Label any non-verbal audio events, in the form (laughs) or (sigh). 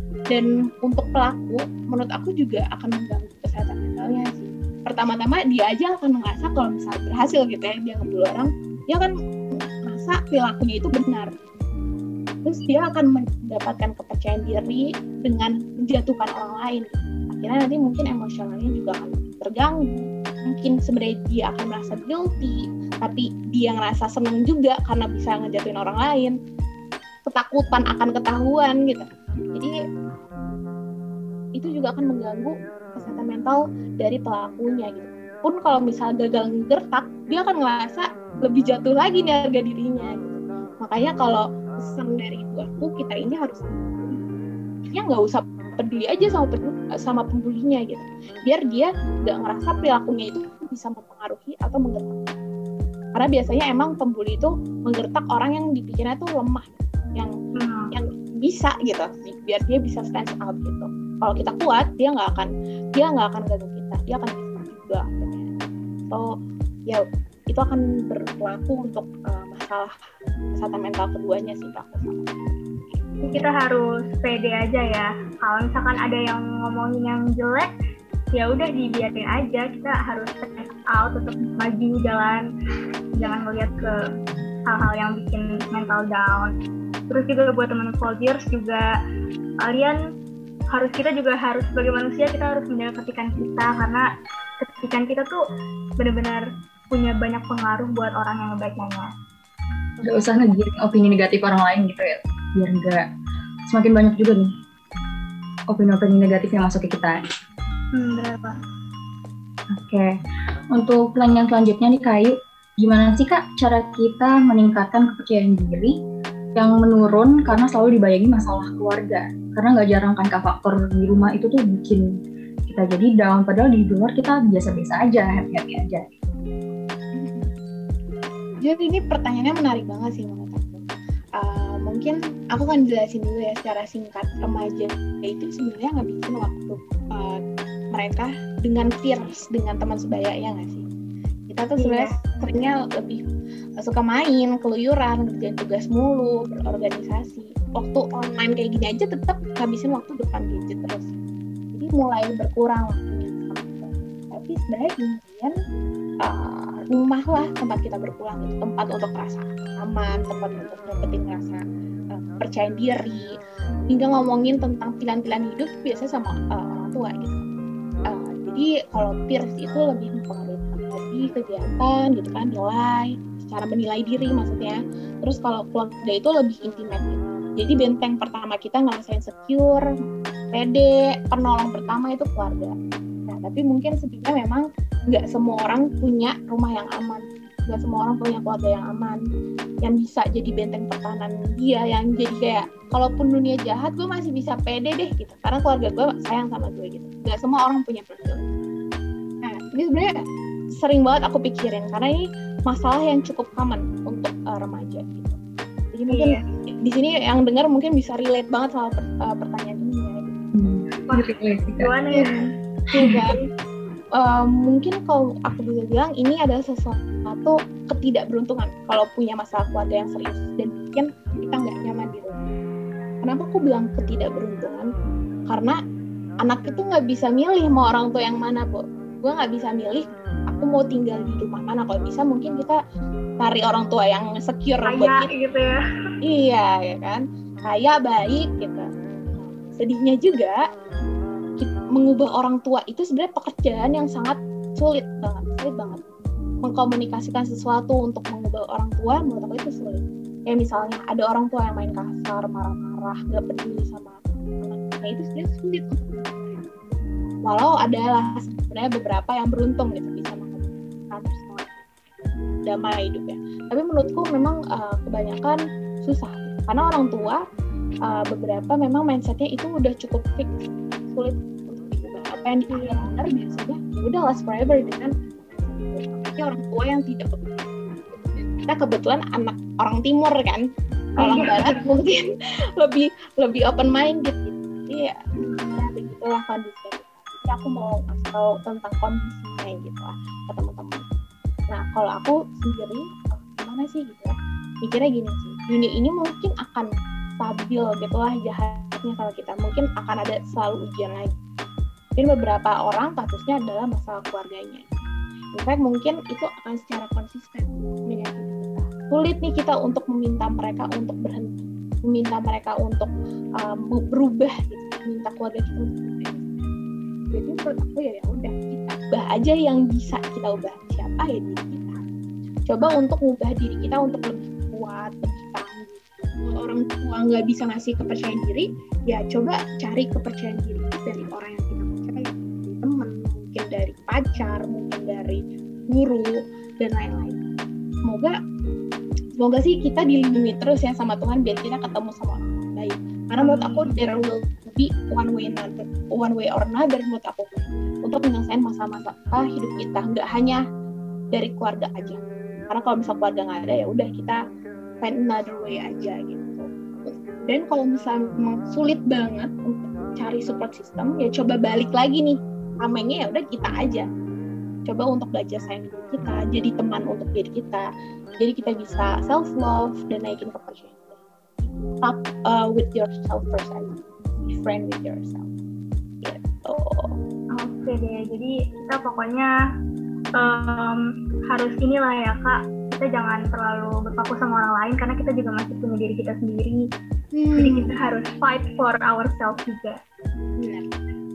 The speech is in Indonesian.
dan untuk pelaku menurut aku juga akan mengganggu kesehatan mentalnya sih. Pertama-tama dia aja akan merasa kalau misalnya berhasil gitu ya dia ngebunuh orang dia akan merasa perilakunya itu benar. Terus dia akan mendapatkan kepercayaan diri dengan menjatuhkan orang lain. Akhirnya nanti mungkin emosionalnya juga akan terganggu. Mungkin sebenarnya dia akan merasa guilty tapi dia ngerasa senang juga karena bisa ngejatuhin orang lain ketakutan akan ketahuan gitu. Jadi itu juga akan mengganggu kesehatan mental dari pelakunya gitu. Pun kalau misalnya gagal ngertak dia akan ngerasa lebih jatuh lagi nih harga dirinya gitu. makanya kalau pesan dari ibu aku kita ini harus ya nggak usah peduli aja sama peduli, sama pembulinya gitu. Biar dia nggak ngerasa perilakunya itu bisa mempengaruhi atau menggertak. Karena biasanya emang pembuli itu menggertak orang yang dipikirnya tuh lemah yang hmm. yang bisa gitu biar dia bisa stand out gitu. Kalau kita kuat dia nggak akan dia nggak akan ganggu kita dia akan bisa juga so ya itu akan berlaku untuk uh, masalah kesehatan mental keduanya sih aku sama kita harus pede aja ya. Kalau misalkan ada yang ngomongin yang jelek ya udah dibiarin aja. Kita harus stand out tetap maju jalan. Jangan melihat ke hal-hal yang bikin mental down terus juga buat teman soldiers juga kalian harus kita juga harus sebagai manusia kita harus menjaga ketikan kita karena ketikan kita tuh benar-benar punya banyak pengaruh buat orang yang membacanya. Gak usah ngegiring opini negatif orang lain gitu ya, biar nggak semakin banyak juga nih opini-opini negatif yang masuk ke kita. Hmm, berapa? Oke, untuk pertanyaan selanjutnya nih Kayu, gimana sih Kak cara kita meningkatkan kepercayaan diri yang menurun karena selalu dibayangi masalah keluarga? Karena nggak jarang kan faktor di rumah itu tuh bikin kita jadi down, padahal di luar kita biasa-biasa aja, happy-happy aja. Jadi ini pertanyaannya menarik banget sih menurut aku. Uh, mungkin aku akan jelasin dulu ya secara singkat remaja itu sebenarnya ngabisin waktu uh, mereka dengan peers dengan teman sebayanya nggak sih kita tuh sebenarnya iya. seringnya lebih suka main keluyuran kerjain tugas mulu berorganisasi. Waktu online kayak gini aja tetap ngabisin waktu depan gadget terus. Jadi mulai berkurang waktunya tapi sebenarnya kemudian uh, rumah lah tempat kita berpulang itu tempat untuk merasa aman tempat untuk dapetin rasa uh, percaya diri. Hingga ngomongin tentang pilihan-pilihan hidup biasanya sama uh, orang tua gitu. Jadi kalau peers itu lebih mempengaruhi lagi kegiatan gitu kan nilai cara menilai diri maksudnya. Terus kalau keluarga itu lebih intimate. Gitu. jadi benteng pertama kita ngerasain secure pede penolong pertama itu keluarga. Nah tapi mungkin sebenarnya memang nggak semua orang punya rumah yang aman. Nggak semua orang punya keluarga yang aman. Yang bisa jadi benteng pertahanan dia yang jadi kayak kalaupun dunia jahat gue masih bisa pede deh gitu. Karena keluarga gue sayang sama gue gitu. Nggak semua orang punya profil nah ini sebenarnya sering banget aku pikirin karena ini masalah yang cukup common untuk uh, remaja gitu jadi mungkin iya. di sini yang dengar mungkin bisa relate banget sama per, uh, pertanyaan ini ya gitu. hmm. Wah, gimana ya? Iya uh, mungkin kalau aku bisa bilang ini adalah sesuatu ketidakberuntungan kalau punya masalah keluarga yang serius dan mungkin kita nggak nyaman di rumah. Kenapa aku bilang ketidakberuntungan? Karena anak itu nggak bisa milih mau orang tua yang mana, bu. Gue nggak bisa milih aku mau tinggal di rumah mana. Kalau bisa mungkin kita cari orang tua yang secure Kaya, buat kita. gitu ya. Iya, ya kan. Kaya, baik gitu. Sedihnya juga mengubah orang tua itu sebenarnya pekerjaan yang sangat sulit banget, sulit banget. Mengkomunikasikan sesuatu untuk mengubah orang tua menurut aku itu sulit. Kayak misalnya ada orang tua yang main kasar, marah-marah, gak peduli sama anaknya itu sebenarnya sulit Walau adalah sebenarnya beberapa yang beruntung gitu damai hidup ya. Tapi menurutku memang uh, kebanyakan susah. Karena orang tua uh, beberapa memang mindsetnya itu udah cukup fix sulit apa yang dipilih benar biasanya ya udah last forever dengan apalagi orang tua yang tidak kita kebetulan anak orang timur kan. Orang iya. barat (laughs) mungkin lebih lebih open minded gitu. Jadi ya, ya begitulah kondisinya jadi aku mau kasih tahu tentang kondisinya gitu lah ke teman-teman nah kalau aku sendiri gimana sih gitu ya? Mikirnya gini sih dunia ini mungkin akan stabil gitu lah jahatnya kalau kita. Mungkin akan ada selalu ujian lagi. Mungkin beberapa orang kasusnya adalah masalah keluarganya. In fact mungkin itu akan secara konsisten menyakiti kita. Sulit nih kita untuk meminta mereka untuk berhenti. Meminta mereka untuk um, berubah gitu. Meminta keluarga kita untuk berubah. Jadi menurut aku ya ya udah ubah aja yang bisa kita ubah. Siapa ya diri kita? Coba untuk mengubah diri kita untuk lebih kuat lebih tangguh kalau orang tua nggak bisa ngasih kepercayaan diri ya coba cari kepercayaan diri dari orang yang mungkin dari pacar mungkin dari guru dan lain-lain. Semoga semoga sih kita dilindungi terus ya sama Tuhan biar kita ketemu sama orang baik karena menurut aku there will be one way another one way or another menurut aku untuk menyelesaikan masa-masa hidup kita. Nggak hanya dari keluarga aja. Karena kalau misal keluarga nggak ada ya udah kita find another way aja gitu. Dan kalau misalnya sulit banget untuk cari support system ya coba balik lagi nih. Tamengnya ya udah kita aja. Coba untuk belajar sayang diri kita jadi teman untuk diri kita. Jadi kita bisa self love dan naikin kepercayaan stop uh, with yourself first aja be friend with yourself oke okay deh. Jadi kita pokoknya um, harus inilah ya kak. Kita jangan terlalu berpaku sama orang lain karena kita juga masih punya diri kita sendiri. Hmm. jadi kita harus fight for ourselves juga. Benar